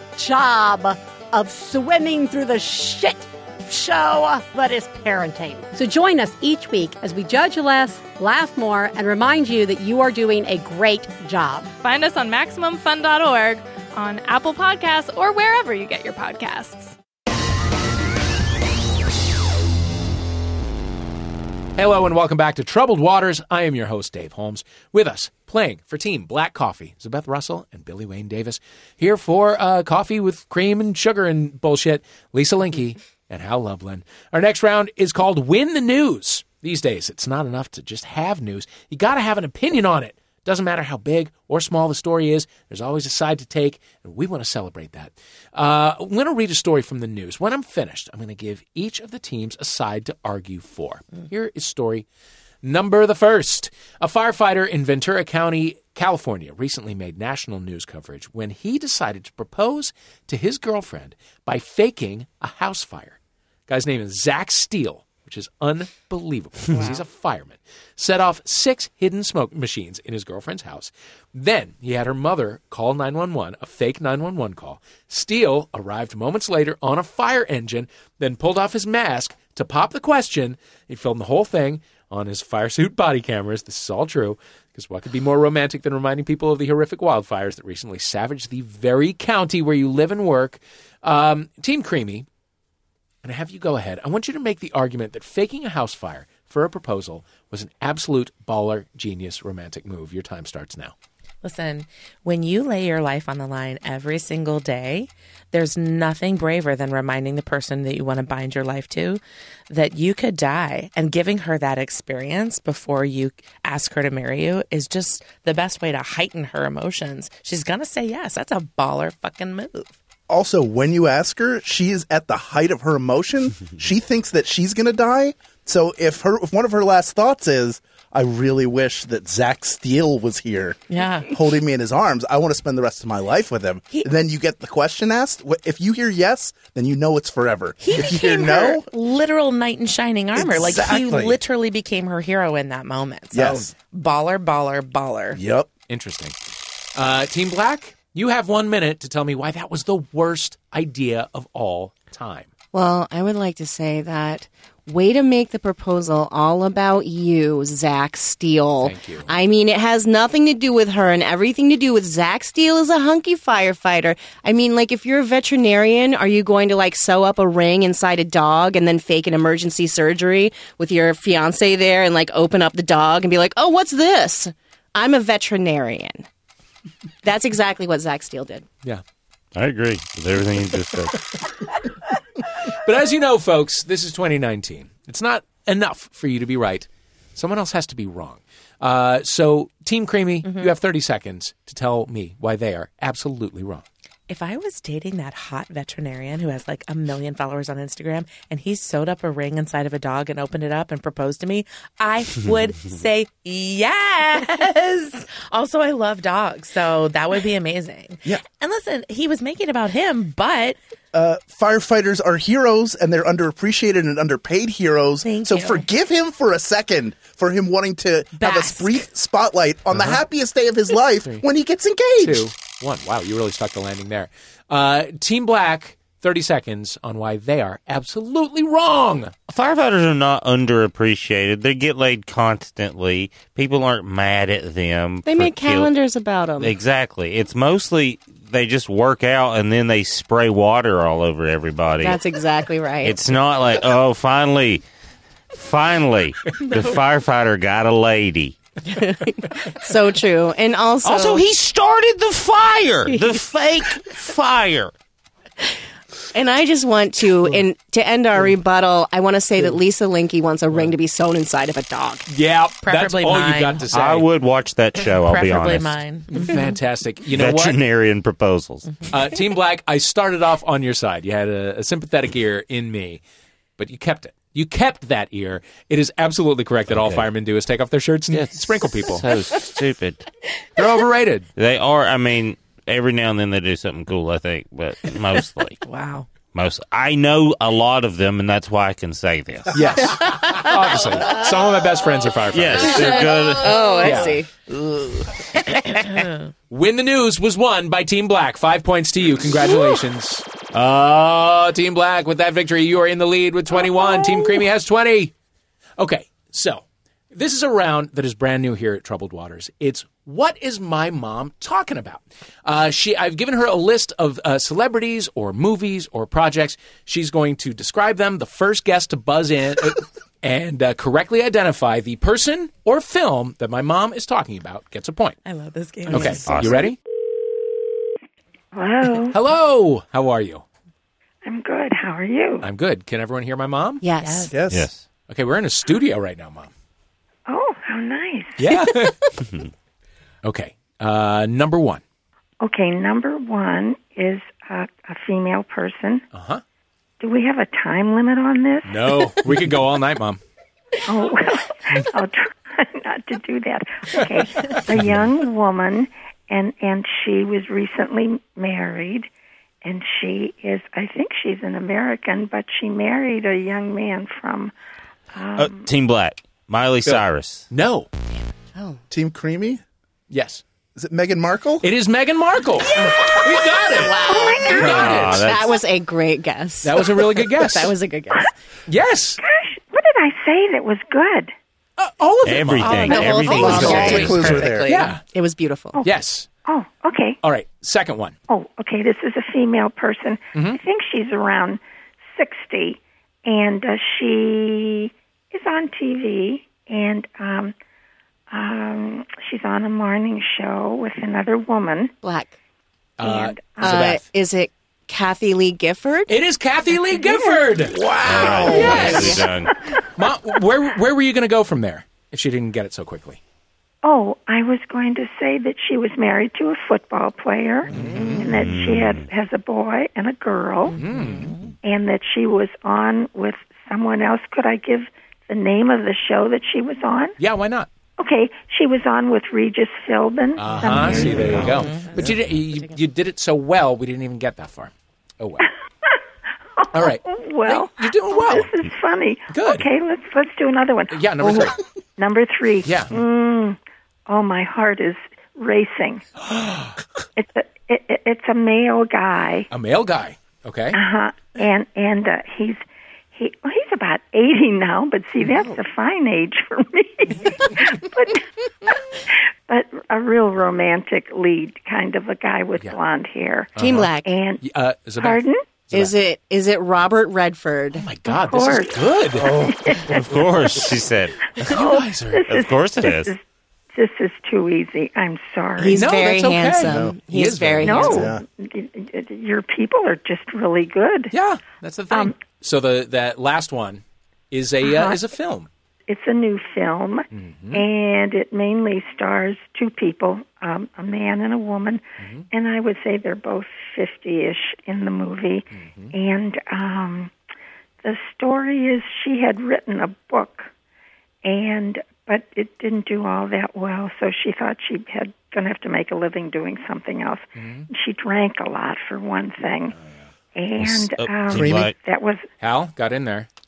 job of swimming through the shit show that is parenting. So join us each week as we judge less, laugh more, and remind you that you are doing a great job. Find us on MaximumFun.org, on Apple Podcasts, or wherever you get your podcasts. Hello and welcome back to Troubled Waters. I am your host, Dave Holmes. With us, playing for Team Black Coffee, Zabeth Russell and Billy Wayne Davis. Here for uh, coffee with cream and sugar and bullshit, Lisa Linke and Hal Lublin. Our next round is called Win the News. These days, it's not enough to just have news. You got to have an opinion on it. Doesn't matter how big or small the story is, there's always a side to take, and we want to celebrate that. Uh, I'm going to read a story from the news. When I'm finished, I'm going to give each of the teams a side to argue for. Here is story number the first. A firefighter in Ventura County, California, recently made national news coverage when he decided to propose to his girlfriend by faking a house fire. Guy's name is Zach Steele, which is unbelievable because he's a fireman. Set off six hidden smoke machines in his girlfriend's house. Then he had her mother call 911, a fake 911 call. Steele arrived moments later on a fire engine, then pulled off his mask to pop the question. He filmed the whole thing on his fire suit body cameras. This is all true. Because what could be more romantic than reminding people of the horrific wildfires that recently savaged the very county where you live and work? Um, Team Creamy, and have you go ahead. I want you to make the argument that faking a house fire for a proposal was an absolute baller, genius, romantic move. Your time starts now. Listen, when you lay your life on the line every single day, there's nothing braver than reminding the person that you want to bind your life to that you could die. And giving her that experience before you ask her to marry you is just the best way to heighten her emotions. She's going to say yes. That's a baller fucking move. Also, when you ask her, she is at the height of her emotion. she thinks that she's going to die. So if her if one of her last thoughts is, "I really wish that Zach Steele was here, Yeah. holding me in his arms. I want to spend the rest of my life with him." then you get the question asked. Wh- If you hear yes, then you know it's forever. He if you hear became no, her literal knight in shining armor. Like he Exactly. literally became her hero in that moment. So Yes. baller, baller, baller. Yep. Interesting. Uh, Team Black, you have one minute to tell me why that was the worst idea of all time. Well, I would like to say that way to make the proposal all about you, Zach Steele. Thank you. I mean, it has nothing to do with her and everything to do with Zach Steele is a hunky firefighter. I mean, like if you're a veterinarian, are you going to like sew up a ring inside a dog and then fake an emergency surgery with your fiance there and like open up the dog and be like, "Oh, what's this? I'm a veterinarian." That's exactly what Zach Steele did. Yeah. I agree with everything you just said. But as you know, folks, this is 2019. It's not enough for you to be right. Someone else has to be wrong. Uh, so, Team Creamy, you have 30 seconds to tell me why they are absolutely wrong. If I was dating that hot veterinarian who has like a million followers on Instagram and he sewed up a ring inside of a dog and opened it up and proposed to me, I would say yes. Also, I love dogs, so that would be amazing. Yeah. And listen, he was making about him, but uh, firefighters are heroes and they're underappreciated and underpaid heroes. so you. forgive him for a second for him wanting to have Bask. a brief spotlight on the Uh-huh. happiest day of his life Three, when he gets engaged. Two, one. Wow, you really stuck the landing there. Uh, Team Black, 30 seconds on why they are absolutely wrong. Firefighters are not underappreciated. They get laid constantly. People aren't mad at them. They for made kill- calendars about them. Exactly. It's mostly they just work out and then they spray water all over everybody. That's exactly right. It's not like, oh, finally, finally, the firefighter got a lady. so true. And also, Also, he started the fire, the fake fire. And I just want to, and to end our rebuttal, I want to say that Lisa Linky wants a ring to be sewn inside of a dog. Yeah, that's Preferably all mine. you got to say. I would watch that show, I'll be honest. Fantastic. You know what? Veterinarian proposals. Mm-hmm. Uh, Team Black, I started off on your side. You had a, a sympathetic ear in me, but you kept it. You kept that ear. It is absolutely correct that all firemen do is take off their shirts and sprinkle people. So stupid. They're overrated. They are. I mean, every now and then they do something cool, I think, but mostly. wow. Most I know a lot of them, and that's why I can say this. Yes, obviously, some of my best friends are firefighters. Yes, they're good. Oh, I Yeah. see. Win the News was won by Team Black. Five points to you. Congratulations. Oh, Team Black, with that victory, you are in the lead with 21. Team Creamy has 20. Okay, so this is a round that is brand new here at Troubled Waters. It's what is my mom talking about? Uh, she, I've given her a list of uh, celebrities or movies or projects. She's going to describe them. The first guest to buzz in uh, and uh, correctly identify the person or film that my mom is talking about gets a point. I love this game. Okay, you ready? Hello. Hello. How are you? I'm good. How are you? I'm good. Can everyone hear my mom? Yes. Yes. Yes. Okay, we're in a studio right now, mom. Oh, how nice. Yeah. okay. Uh, number one. Okay, number one is a, a female person. Uh huh. Do we have a time limit on this? No, we could go all night, mom. Oh, well, I'll try not to do that. Okay, a young woman, and and she was recently married, and she is. I think she's an American, but she married a young man from. Um, Uh, Team Black, Miley Cyrus. No. Team Creamy? Yes. Is it Meghan Markle? It is Meghan Markle. We got it. Wow. You got it. that was a great guess. That was a really good guess. that was a good guess. Yes. what did I say that was good? All of it, Mom. Everything. The whole Everything thing was was great. great. clues were there. Yeah. It was beautiful. Yes. Oh, okay. All right. Second one. Oh, okay. This is a female person. I think she's around 60, and uh, she is on TV, and um, Um, she's on a morning show with another woman. Black. Uh, Uh, is it Kathy Lee Gifford? It is Kathy Lee Gifford. Wow. Yes. Ma, where where were you going to go from there if she didn't get it so quickly? Oh, I was going to say that she was married to a football player, and that she had has a boy and a girl, Mm-hmm. Hmm. and that she was on with someone else. Could I give the name of the show that she was on? Yeah, why not? Okay, she was on with Regis Philbin. Uh some huh. years See, there you ago. go. But you, did, you you did it so well, we didn't even get that far. Oh well. All right. Well, you're doing well. This is funny. Good. Okay, let's let's do another one. Yeah, number Oh, number three. Yeah. Mm, oh, my heart is racing. it's a it, it- it's a male guy. A male guy. Okay. Uh-huh. And and uh, he's he well, he's about eighty now, but see that's a fine age for me. but but a real romantic lead kind of a guy with blonde hair. Team Black. And Uh, pardon? Is it is it Robert Redford? Oh my God, this is good. Oh, of course, she said. this Of is- course it this is. is- This is too easy. I'm sorry. He's No, very that's okay. handsome. No, he He's is very very handsome. No, y- y- your people are just really good. Um, Yeah, that's the thing. So the that last one is a uh, Uh-huh. is a film. It's a new film, and it mainly stars two people, um, a man and a woman, and I would say they're both fifty-ish in the movie. And um, the story is she had written a book, and but it didn't do all that well, so she thought she had going to have to make a living doing something else. She drank a lot for one thing, and up, um, Team Black. that was Hal got in there.